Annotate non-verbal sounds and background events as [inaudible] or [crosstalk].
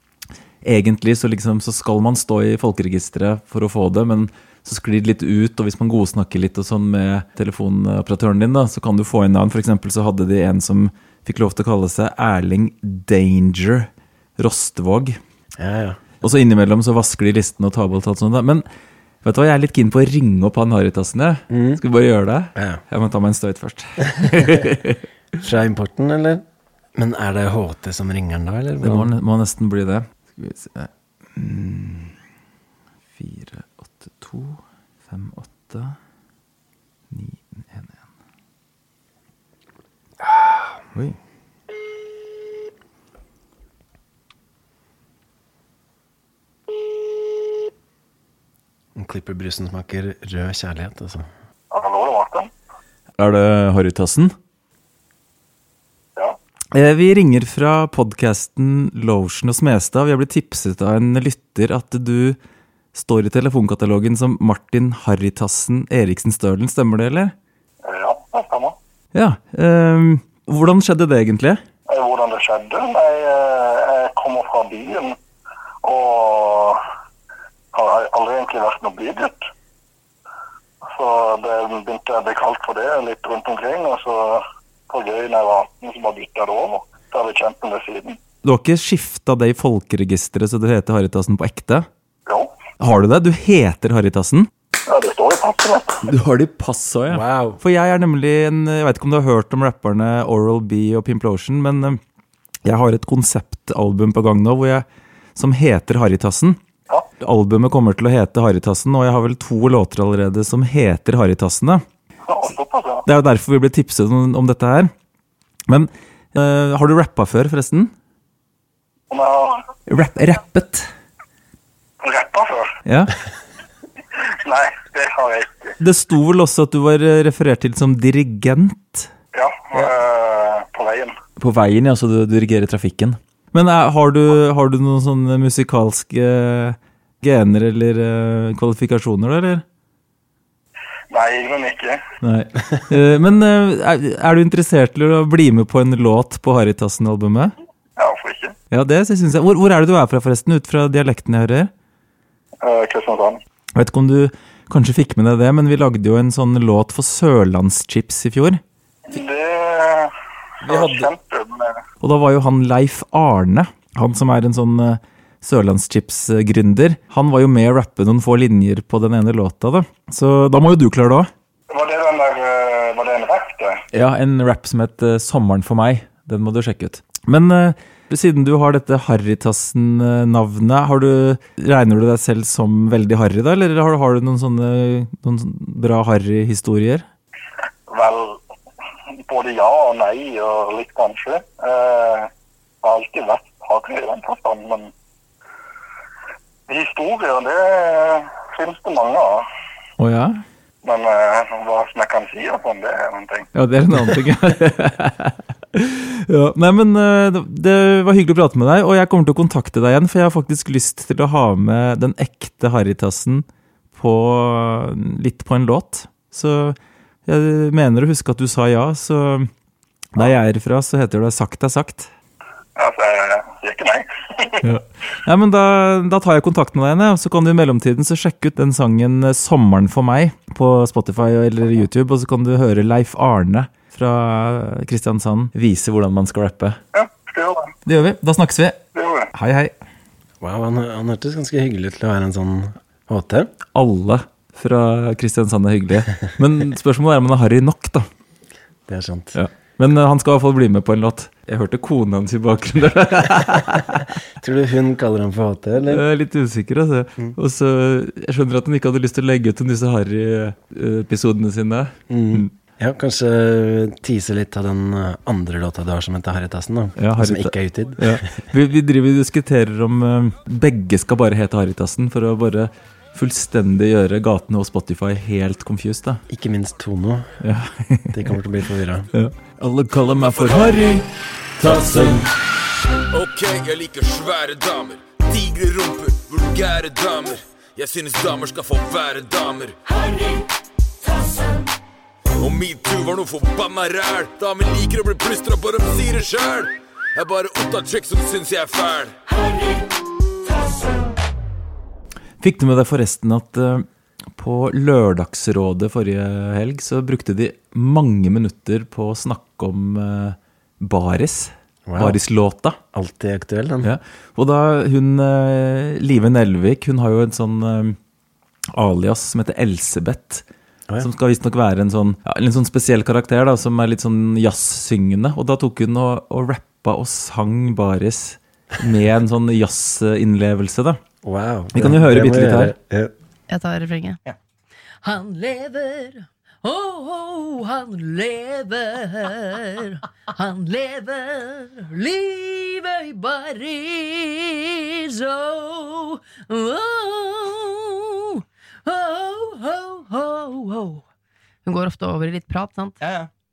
egentlig så, liksom, så skal man stå i folkeregisteret for å få det, men så sklir det litt ut, og hvis man godsnakker litt og sånn med telefonoperatøren din, da, så kan du få inn navn. For eksempel så hadde de en som fikk lov til å kalle seg Erling Danger Rostvåg. Ja, ja. Og så innimellom så vasker de listene og tar bort alt sånt. Men vet du hva, jeg er litt keen på å ringe opp han Haritassen. jeg. Skal vi bare gjøre det? Ja. Jeg må ta meg en støyt først. [laughs] Fra importen, eller? Men er det HT som ringer den da, eller? Det må, må nesten bli det. Skal vi se mm. Fire, åtte, to, fem, åtte, ni, en, en. Oi. Klipperbrusen smaker rød kjærlighet, altså. Hallo, er Martin. Er det Harrytassen? Ja. Eh, Vi ringer fra podkasten Lotion og Smestad. Vi har blitt tipset av en lytter at du står i telefonkatalogen som Martin Harrytassen Eriksen Stølen. Stemmer det, eller? Ja, det stemmer. Ja. ehm, hvordan skjedde det egentlig? Eh, Hvordan det skjedde? Nei, eh, jeg kommer fra byen, og har aldri egentlig vært noe bygutt. Så det begynte jeg å bli kalt for det litt rundt omkring, og så på gøy når jeg var 18, så bare bytta jeg det over. Så har vi kjent med det siden. Du har ikke skifta det i folkeregisteret så du heter Haritassen på ekte? Jo. Har du det? Du heter Haritassen? Ja, det står i passet mitt. Du har det i passet òg, ja. Wow. For jeg er nemlig en Jeg vet ikke om du har hørt om rapperne Oral B og Pimplotion, men eh, jeg har et konseptalbum på gang nå hvor jeg, som heter Harrytassen. Ja. Albumet kommer til å hete Harrytassen, og jeg har vel to låter allerede som heter Harrytassene. Ja, ja. Det er jo derfor vi ble tipset om, om dette her. Men uh, har du rappa før, forresten? Har Rapp, rappet? rappa før? Ja. [laughs] Nei, det har jeg ikke. Det sto vel også at du var eh, referert til som dirigent Ja, øh, på veien. på veien, ja, så du dirigerer trafikken. Men eh, har, du, har du noen sånne musikalske gener eller eh, kvalifikasjoner, da, eller? Nei, men ikke. Nei. [laughs] Eh, Men eh, er, du interessert til å bli med på en låt på Harrytassen-albumet? Ja, hvorfor ikke? Ja, det synes jeg. Hvor, hvor er det du er fra, forresten? Ut fra dialekten jeg hører? Eh, Kristiansand. Jeg vet ikke om du kanskje fikk med deg det, men vi lagde jo en sånn låt for Sørlandschips i fjor. Det var kjempe Og da var jo han Leif Arne, han som er en sånn uh, Sørlandschips-gründer, han var jo med å rappe noen få linjer på den ene låta, da. Så da må jo du klare det òg. Var det den der eh, Var det en rapp, det? Ja, en rap som het eh, 'Sommeren for meg'. Den må du sjekke ut. Men eh, siden du har dette Harrytassen-navnet, har regner du deg selv som veldig harry, da? Eller har, har du noen sånne noen bra harry-historier? Både ja og nei og litt kanskje. Eh, jeg har alltid vært hakelig i den forstand, men historier, det finnes det mange av. Å ja? Men eh, hva som jeg kan si og sånn, det er en ting. Ja, det er en annen ting. [laughs] ja, nei, men eh, det- det var hyggelig å prate med deg, og jeg kommer til å kontakte deg igjen, for jeg har faktisk lyst til å ha med den ekte Harrytassen på litt på en låt. Så jeg mener å huske at du sa ja, så der jeg er fra, så heter det 'sagt er sagt'. Altså, jeg sier ikke nei. [laughs] Ja, ja men da, da tar jeg kontakt med deg og så kan du i mellomtiden så sjekke ut den sangen eh, 'Sommeren for meg' på Spotify eller YouTube, og så kan du høre Leif Arne fra Kristiansand vise hvordan man skal rappe. ja, skal gjøre det. Det gjør vi. Da snakkes vi. Det gjør vi. Hei, hei. Wow, han, han hørtes ganske hyggelig ut til å være en sånn HT. Alle fra Kristiansand er hyggelig. Men spørsmålet er om han er harry nok, da. Det er sant. Ja. Men eh, han skal i hvert fall bli med på en låt. Jeg hørte kona hans i bakgrunnen. [laughs] Tror du hun kaller ham for HT, eller? Jeg er litt usikker, altså. Og så, Jeg skjønner at hun ikke hadde lyst til å legge ut om disse harry-episodene sine. Mm. Ja, kanskje tease litt av den andre låta du har som heter Harrytassen, da. Ja, som ikke er utgitt. Ja. Vi, vi driver og diskuterer om eh, begge skal bare hete Harrytassen, for å bare fullstendig gjøre gatene og Spotify helt confused. da. Ikke minst Tono. Ja. De kommer til å bli forvirra. [laughs] Ja. Alle kaller meg for Harry Tassen. Ok, jeg liker svære damer. Digre rumper, vulgære damer. Jeg synes damer skal få være damer. Og metoo var noe forbanna ræl. Damer liker å bli plystra på, de sier det sjæl. Jeg er bare opptatt chick som syns jeg er fæl. Fikk du med deg forresten at eh, på Lørdagsrådet forrige helg så brukte de mange minutter på å snakke om uh, Baris. Wow. Baris-låta. Alltid aktuell, den. Ja. Og da hun eh, Live Nelvik, hun har jo en sånn eh, alias som heter Elsebeth. Oh, ja. Som skal visstnok være en sånn, ja, en sånn spesiell karakter, da, som er litt sånn jazzsyngende. Og da tok hun og, og rappa og sang Baris med en sånn jazzinnlevelse, da. Wow. Vi kan jo høre bitte litt her. Ja. Jeg tar refrenget. Han lever, oh, oh, han lever. Han lever livet i Paris. Oh, oh, oh, oh, oh, oh. Hun går ofte over i litt prat, sant?